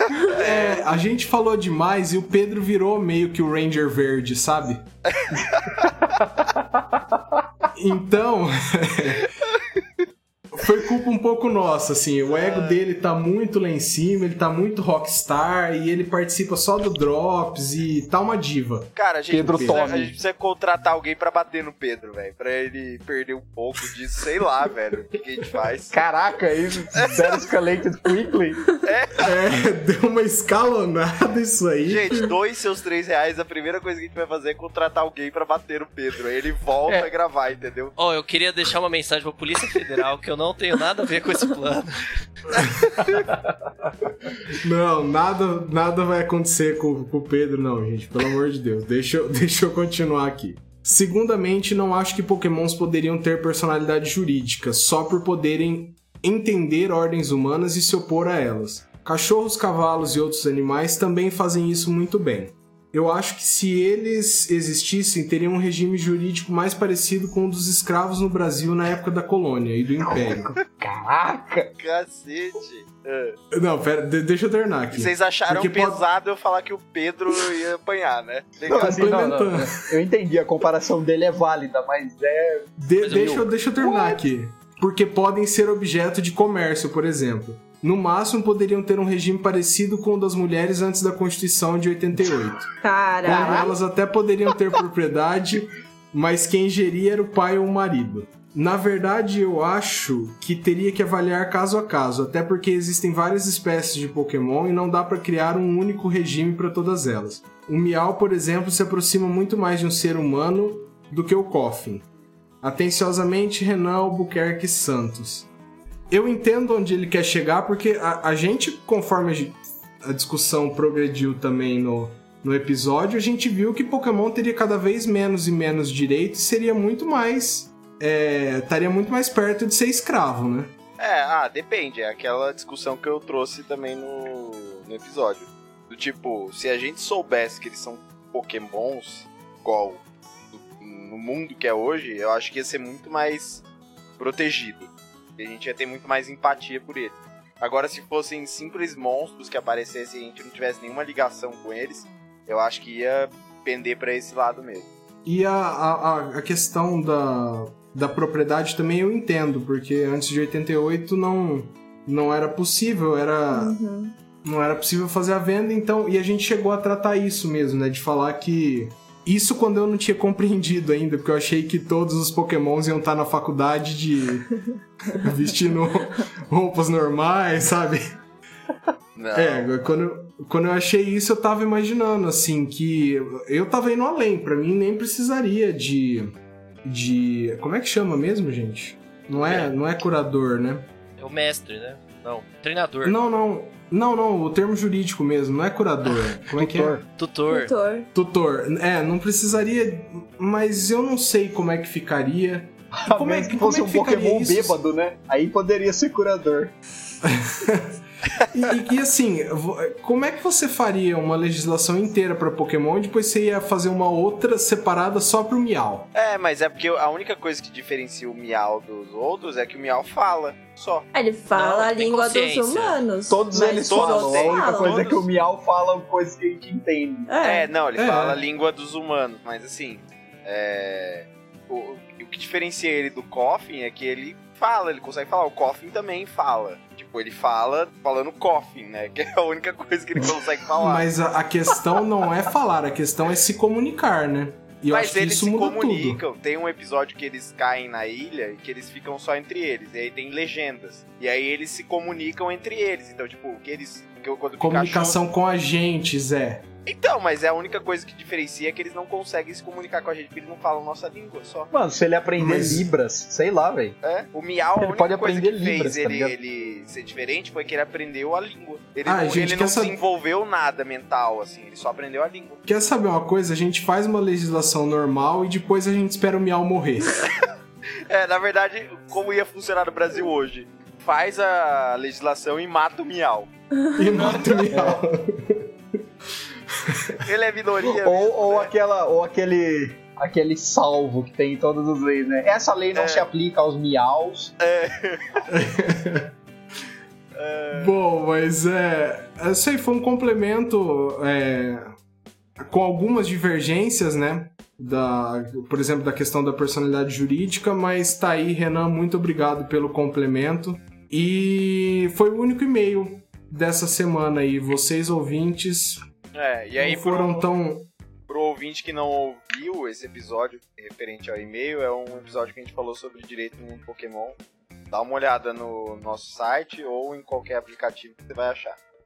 É, a gente falou demais e o Pedro virou meio que o Ranger Verde, sabe? então. Foi culpa um pouco nossa, assim. O ego dele tá muito lá em cima, ele tá muito rockstar e ele participa só do Drops e tá uma diva. Cara, a gente, Pedro precisa, Tome. a gente precisa contratar alguém pra bater no Pedro, velho. Pra ele perder um pouco disso, sei lá, velho. O que que a gente faz? Caraca, isso, Zero Escalated Quickly. É, deu uma escalonada isso aí. Gente, dois seus três reais, a primeira coisa que a gente vai fazer é contratar alguém pra bater no Pedro. Aí ele volta É. a gravar, entendeu? Ó, eu queria deixar uma mensagem pra Polícia Federal que eu não tenho nada a ver com esse plano. Não, nada, nada vai acontecer com, com o Pedro, não, gente. Pelo amor de Deus. Deixa, eu- deixa eu continuar aqui. Segundamente, não acho que pokémons poderiam ter personalidade jurídica, só por poderem entender ordens humanas e se opor a elas. Cachorros, cavalos e outros animais também fazem isso muito bem. Eu acho que se eles existissem, teriam um regime jurídico mais parecido com o dos escravos no Brasil na época da colônia e do Império. Caraca! Cacete. Ah. Não, pera, de- deixa eu terminar aqui. Vocês acharam Porque pode- pesado eu falar que o Pedro ia apanhar, né? Não, Legal. assim, não, não, Complementando. Eu entendi, a comparação dele é válida, mas é. De- Mas eu deixa, vi eu, deixa eu terminar aqui. Porque podem ser objeto de comércio, por exemplo. No máximo, poderiam ter um regime parecido com o das mulheres antes da Constituição de 88. Quando Cara, elas até poderiam ter propriedade, mas quem geria era o pai ou o marido. Na verdade, eu acho que teria que avaliar caso a caso, até porque existem várias espécies de Pokémon e não dá pra criar um único regime pra todas elas. O Miau, por exemplo, se aproxima muito mais de um ser humano do que o Coffin. Atenciosamente, Renan Albuquerque Santos. Eu entendo onde ele quer chegar, porque a, a gente, conforme a, gi- a discussão progrediu também no, no episódio, a gente viu que Pokémon teria cada vez menos e menos direito e seria muito mais. é, estaria muito mais perto de ser escravo, né? É, ah, depende. É aquela discussão que eu trouxe também no, no episódio. Do tipo, se a gente soubesse que eles são pokémons, igual do- no mundo que é hoje, eu acho que ia ser muito mais protegido. E a gente ia ter muito mais empatia por eles. Agora, se fossem simples monstros que aparecessem e a gente não tivesse nenhuma ligação com eles, eu acho que ia pender pra esse lado mesmo. E a, a, a- a questão da, da propriedade também eu entendo, porque antes de 88 não, não era possível, era. Uhum. não era possível fazer a venda, então. E a gente chegou a tratar isso mesmo, né? De falar que. Isso quando eu não tinha compreendido ainda, porque eu achei que todos os pokémons iam estar na faculdade de. vestindo roupas normais, sabe? Não. É, quando eu, quando eu achei isso, eu tava imaginando, assim, que eu tava indo além. Pra mim, nem precisaria de. de. Como é que chama mesmo, gente? Não é, não é curador, né? É o mestre, né? Não, treinador, Não, não. Não, não, o termo jurídico mesmo, não é curador. Como é que é? tutor. Doutor. Tutor. É, não precisaria, mas eu não sei como é que ficaria. A Como é- menos que como fosse é que um ficaria Pokémon isso? bêbado, né? Aí poderia ser curador. E, e assim, vo- como é que você faria uma legislação inteira pra Pokémon e depois você ia fazer uma outra separada só pro Miau? É, mas é porque a única coisa que diferencia o Miau dos outros é que o Miau fala só. Ah, Ele fala Não, a tem língua dos consciência. humanos. Todos mas eles os todos falam. outros A têm, única falam. coisa é que o Todos. Miau fala coisa que a gente entende. É. É, não, ele É. fala a língua dos humanos, mas assim, é, o, o que diferencia ele do Coffin é que ele fala, ele consegue falar. O Coffin também fala. Tipo, ele fala falando Coffin, né? Que é a única coisa que ele consegue falar. Mas a, a questão não é falar, a questão é se comunicar, né? E eu Mas acho que eles isso se muda tudo. comunicam. Tem um episódio que eles caem na ilha e que eles ficam só entre eles. E aí tem legendas. E aí eles se comunicam entre eles. Então, tipo, o que eles. Que eu, quando o Pikachu- Comunicação com a gente, Zé. Então, mas é a única coisa que diferencia é que eles não conseguem se comunicar com a gente, porque eles não falam nossa língua só. Mano, se ele aprender Mas- Libras, sei lá, velho. É? O Miau, a Ele única pode coisa aprender que Libras, fez tá ele, ligado? ele ser diferente foi que ele aprendeu a língua. Ele Ah, não, gente, ele quer não saber- desenvolveu nada mental, assim, ele só aprendeu a língua. Quer saber uma coisa? A gente faz uma legislação normal e depois a gente espera o Miau morrer. É, na verdade, como ia funcionar no Brasil hoje? Faz a legislação e mata o Miau. e mata o Miau. Ele é minoria. né? Ou, ou, aquela, ou aquele, aquele salvo que tem em todas as leis, né? Essa lei não É. se aplica aos miaus. Bom, mas é. Eu sei, foi um complemento é, com algumas divergências, né? Da, por exemplo, da questão da personalidade jurídica, mas tá aí, Renan, muito obrigado pelo complemento. E foi o único e-mail dessa semana aí. Vocês ouvintes É, e aí não foram pro, tão. pro ouvinte que não ouviu esse episódio referente ao e-mail, é um episódio que a gente falou sobre direito no mundo Pokémon. Dá uma olhada no nosso site ou em qualquer aplicativo que você vai achar,